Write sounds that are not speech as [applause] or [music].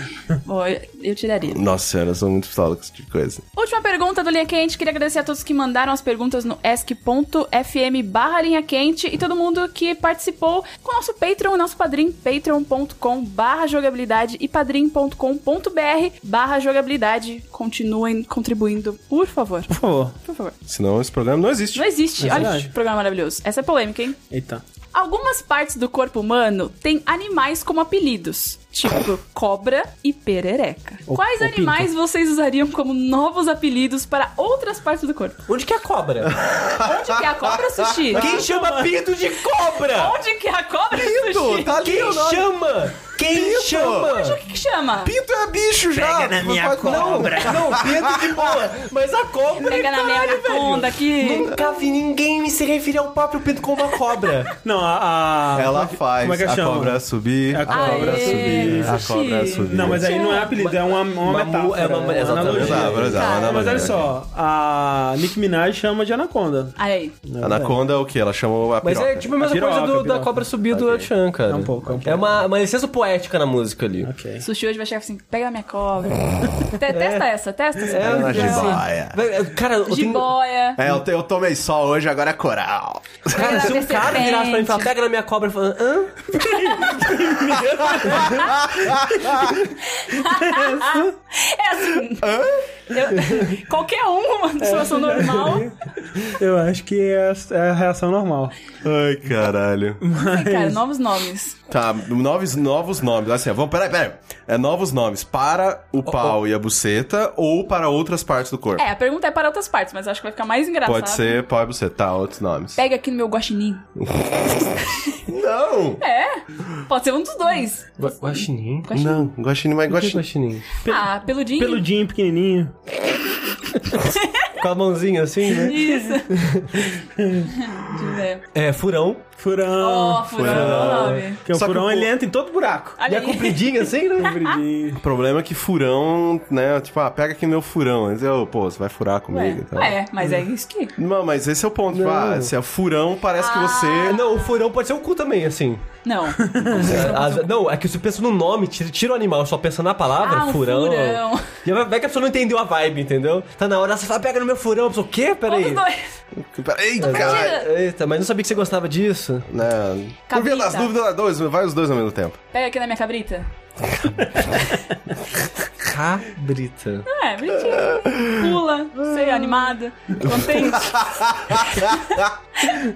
Bom, eu- eu tiraria. Nossa senhora, eu sou muito pistola com esse tipo de coisa. Última pergunta do Linha Quente. Queria agradecer a todos que mandaram as perguntas no ask.fm barra Linha Quente e todo mundo que participou com o nosso Patreon e nosso Padrim, patreon.com barra jogabilidade e padrim.com.br barra jogabilidade. Continuem contribuindo, por favor. Por favor. Por favor. Senão esse programa não existe. Não existe. É Olha verdade. que programa maravilhoso. Essa é polêmica, hein? Eita. Algumas partes do corpo humano têm animais como apelidos, [laughs] tipo cobra e perereca. Ou- Quais ou animais vocês usariam como novos apelidos para outras partes do corpo? Onde que é a cobra? [laughs] Tá Onde que é a cobra sushi? [laughs] Quem chama pinto de cobra? Onde que é a cobra Pinto, sushi? tá ali Quem o nome. chama? Quem Pinto. Mas o chama? que que chama? [laughs] Pinto é bicho já. Pega na Não minha pode- cobra. Não, pinto de boa. Mas a cobra. Pega na minha caralho, velho. anaconda aqui. Nunca vi ninguém se referir ao próprio pinto como uma cobra. Não, a. a- Ela como é que- faz Como é que a chama? cobra subir, A a cobra Aê, subir, a sushi. cobra subir. Não, mas aí não é apelido, é uma, uma, Uma mu- metáfora. é uma- é uma exatamente. analogia. Exato, exato, uma Mas analogia. olha só, a Nick Minaj chama de anaconda. Olha aí. Anaconda é o quê? Ela chamou a Mas piroca. é tipo a mesma Piroca, coisa do- da piroca. cobra subir do Chan, cara. É um pouco, é um pouco. uma, uma licença poética na música ali. Ok. Sushi hoje vai chegar assim, pega na minha [laughs] cobra. Te- Testa essa, testa essa. assim, É uma Testa essa. jiboia. Velho, Cara, eu tenho. Jiboia. É, eu, te- eu tomei sol hoje, agora é coral. [laughs] Cara, se um Serpente. cara virasse pra mim e falar, pega na minha cobra, eu falo, hã? É assim. Eu- [laughs] qualquer um, É. uma situação normal. Eu acho que é a, é a reação normal. Ai, caralho. [laughs] Ai, cara, novos nomes. Tá, novos, novos nomes. Assim, ó, vamos, peraí, peraí. É novos nomes para o pau e a buceta ou para outras partes do corpo. Oh, É, a pergunta é para outras partes, mas acho que vai ficar mais engraçado. Pode ser pau e buceta, tá, outros nomes. Pega aqui no meu guaxinim. Não! É, pode ser um dos dois. Gua- Guaxinim? Por Não, guaxinim, mas que guaxinim. Guaxinim. Ah, peludinho. Peludinho, pequenininho. Com a mãozinha assim, né? Isso. Deixa eu ver. É, furão. Furão. Ó, furou meu nome. Porque o é Só que um furão o- ele entra em todo buraco. Olha E a aí. compridinha assim, [laughs] né? Compridinho. O problema é que furão, né? Tipo, ah, pega aqui meu furão. Mas eu, pô, você vai furar comigo e tal. Ué, é, mas é isso que. Não, mas esse é o ponto. Tipo, Não. ah, se é furão, parece que É, Ah, você. Não, o furão pode ser o cu também, assim. Não. É, as- não, é que se pensa no nome, tira, tira o animal, só pensa na palavra, Ah, um furão. furão. E é vai vai que a pessoa não entendeu a vibe, entendeu? Tá na hora, você fala, pega no meu furão, a pessoa, o quê? Um Peraí. dos dois. Ei, caralho! Eita, mas não sabia que você gostava disso. Né? Por Cabrita. via das dúvidas, dá dois, vai os dois ao mesmo tempo. Pega aqui na minha cabrita. Cabrita. Ah, é, bonitinho. Pula, sei, animada, contente.